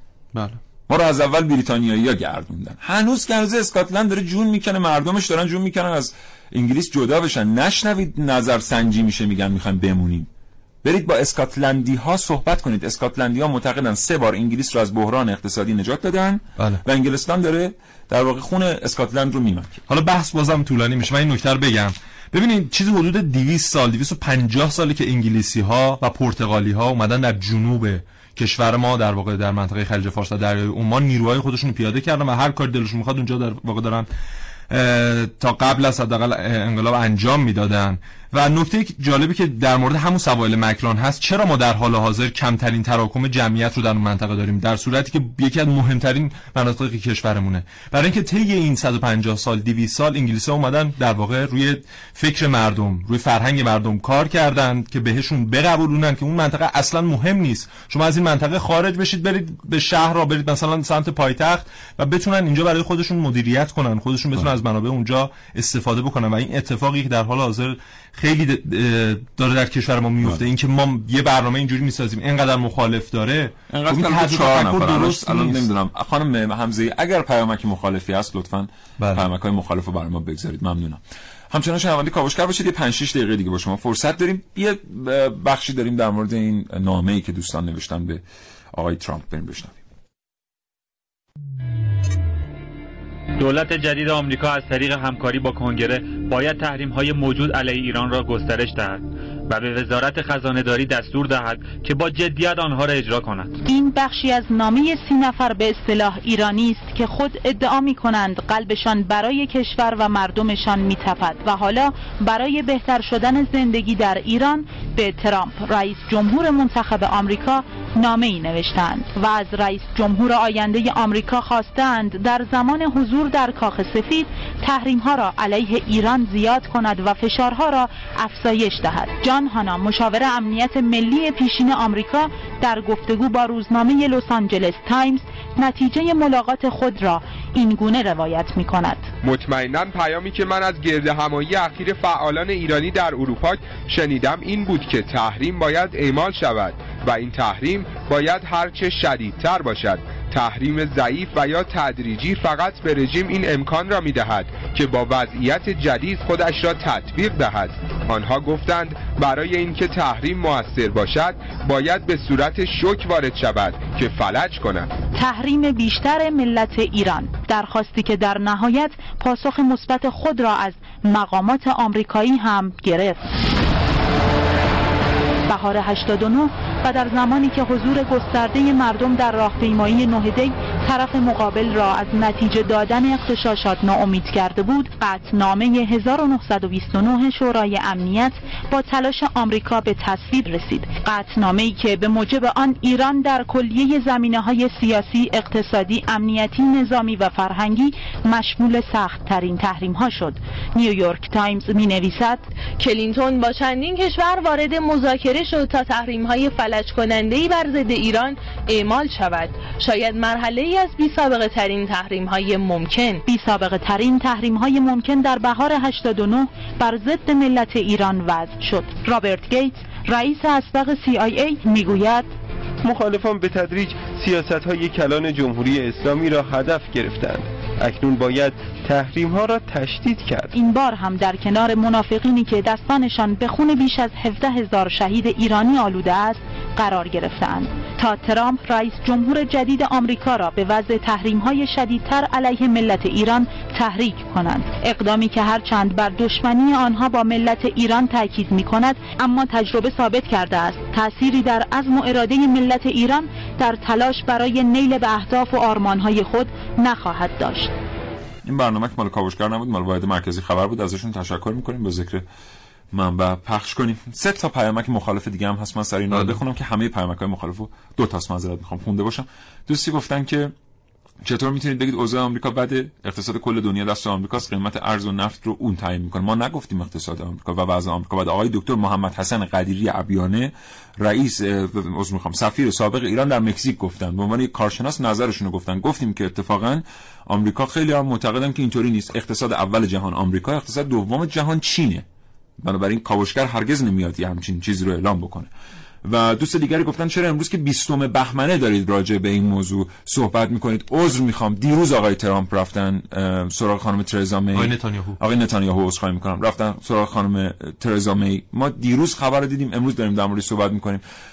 بله. ما رو از اول بریتانیایی ها گردوندن. هنوز که هنوز اسکاتلند داره جون می‌کنه مردمش دارن جون می‌کنن از انگلیس جدا بشن. نشنوید نظر سنجی میشه میگن می‌خوایم بمونیم. برید با اسکاتلندی ها صحبت کنید. اسکاتلندی ها معتقدن سه بار انگلیس رو از بحران اقتصادی نجات دادن بله. و انگلستان داره در واقع خون اسکاتلند رو میمکه حالا بحث بازم طولانی میشه. من این نکته رو بگم. ببینید چیزی حدود 200 سال 250 سالی که انگلیسی ها و پرتغالی ها اومدن در جنوب کشور ما در واقع در منطقه خلیج فارس و دریای عمان نیروهای خودشون پیاده کردن و هر کاری دلشون می‌خواد اونجا در واقع دارن تا قبل از حداقل انقلاب انجام می‌دادن. و نکته جالبی که در مورد همون سوال مکران هست چرا ما در حال حاضر کمترین تراکم جمعیت رو در اون منطقه داریم؟ در صورتی که یکی از مهمترین مناطق کشورمونه. برای اینکه طی این 150 سال 200 سال انگلیسی اومدن در واقع روی فکر مردم روی فرهنگ مردم کار کردن که بهشون بقبولونن که اون منطقه اصلا مهم نیست. شما از این منطقه خارج بشید برید به شهر را برید مثلا سمت پایتخت و بتونن اینجا برای خودشون مدیریت کنن خودشون بتونن از منابع اونجا استفاده بکنن. و این اتفاقی که در حال حاضر خیلی داره در کشور ما میفته. بله. اینکه ما یه برنامه اینجوری می‌سازیم اینقدر مخالف داره انقدر خب چهار نفر درست الان. نمی‌دونم. خانم حمزه اگر پیامک مخالفی هست لطفا بله. پیامک های مخالف رو برای ما بگذارید. ممنونم. همچنان شنونده کاوشگر باشید. یه 5 6 دقیقه دیگه با شما فرصت داریم. یه بخشی داریم در مورد این نامه ای که دوستان نوشتن به آقای ترامپ بریم بشنویم. دولت جدید آمریکا از طریق همکاری با کنگره باید تحریم های موجود علیه ایران را گسترش دهد و به وزارت خزانهداری دستور دهد که با جدیت آنها را اجرا کند. این بخشی از نامه سی نفر به اصطلاح ایرانی است که خود ادعا می کنند قلبشان برای کشور و مردمشان می تپد و حالا برای بهتر شدن زندگی در ایران به ترامپ رئیس جمهور منتخب آمریکا نامه ای نوشتند و از رئیس جمهور آینده آمریکا خواستند در زمان حضور در کاخ سفید تحریم ها را علیه ایران زیاد کند و فشارها را افزایش دهد. جان هانا مشاور امنیت ملی پیشین آمریکا در گفتگو با روزنامه لس آنجلس تایمز نتیجه ملاقات خود را این گونه روایت می کند. مطمئنا پیامی که من از گرد همایی اخیر فعالان ایرانی در اروپا شنیدم این بود که تحریم باید اعمال شود و این تحریم باید هرچه شدیدتر باشد. تحریم ضعیف و یا تدریجی فقط به رژیم این امکان را می دهد که با وضعیت جدید خودش را تطبیق دهد. آنها گفتند برای اینکه تحریم موثر باشد باید به صورت شک وارد شود که فلج کند. تحریم بیشتر ملت ایران درخواستی که در نهایت پاسخ مثبت خود را از مقامات آمریکایی هم گرفت. بهار 89 و در زمانی که حضور گسترده مردم در راهپیمایی نهدی طرف مقابل را از نتیجه دادن اغتشاشات ناامید کرده بود قطعنامه 1929 شورای امنیت با تلاش آمریکا به تصویب رسید. قطعنامه که به موجب آن ایران در کلیه زمینه های سیاسی اقتصادی امنیتی نظامی و فرهنگی مشمول سخت ترین تحریم ها شد نیویورک تایمز می نویسد کلینتون با چندین کشور وارد مذاکره شد تا تحریم های فلج کننده ای بر ضد ایران اعمال شود. شاید مرحله ای از بی سابقه ترین تحریم های ممکن. بی سابقه ترین تحریم های ممکن در بهار 89 بر ضد ملت ایران وضع شد. رابرت گیتس رئیس اسبق CIA می‌گوید مخالفان به تدریج سیاست های کلان جمهوری اسلامی را هدف گرفتند. اکنون باید تحریم ها را تشدید کرد. این بار هم در کنار منافقینی که دستانشان به خون بیش از 17 هزار شهید ایرانی آلوده است قرار گرفتند. تا ترامپ رئیس جمهور جدید آمریکا را به وضع تحریم های شدیدتر علیه ملت ایران تحریک کنند اقدامی که هرچند بر دشمنی آنها با ملت ایران تاکید می کند اما تجربه ثابت کرده است. تأثیری در عزم و اراده ملت ایران در تلاش برای نیل به اهداف و آرمانهای خود نخواهد داشت. این برنامه که مال کاوشگر نبود مال واحد مرکزی خبر بود. ازشون تشکر می‌کنیم. با ذکر منبع پخش کنیم. سه تا پیامک مخالف دیگه هم هست. من سری اینا رو بخونم که همه پیامک های مخالف رو دو تاست معذرت می‌خوام خونده باشم. دوستی گفتن که چطور می‌تونید بگید اوضاع آمریکا بده؟ اقتصاد کل دنیا دست آمریکاست. قیمت ارز و نفت رو اون تعیین می‌کنه. ما نگفتیم اقتصاد آمریکا و وضع آمریکا. بعد آقای دکتر محمد حسن قدیری عبیانه رئیس عذر می‌خوام سفیر سابق ایران در مکزیک گفتن. به عنوان یک کارشناس نظرشون رو گفتن. گفتیم که اتفاقا آمریکا خیلی هم معتقدن که اینطوری نیست. اقتصاد اول جهان آمریکا اقتصاد دوم جهان چینه. بنابراین کاوشگر هرگز نمیاد یه همچین چیزی رو اعلام بکنه. و دوست دیگری گفتن چرا امروز که 20 بهمنه دارید راجع به این موضوع صحبت می‌کنید؟ عذر می‌خوام. دیروز آقای ترامپ رفتن سراغ خانم ترزا می آقای نتانیاهو. آقای نتانیاهو عذرخواهی می‌کنم. رفتن سراغ خانم ترزا می ما دیروز خبر دیدیم امروز داریم در صحبت می‌کنیم.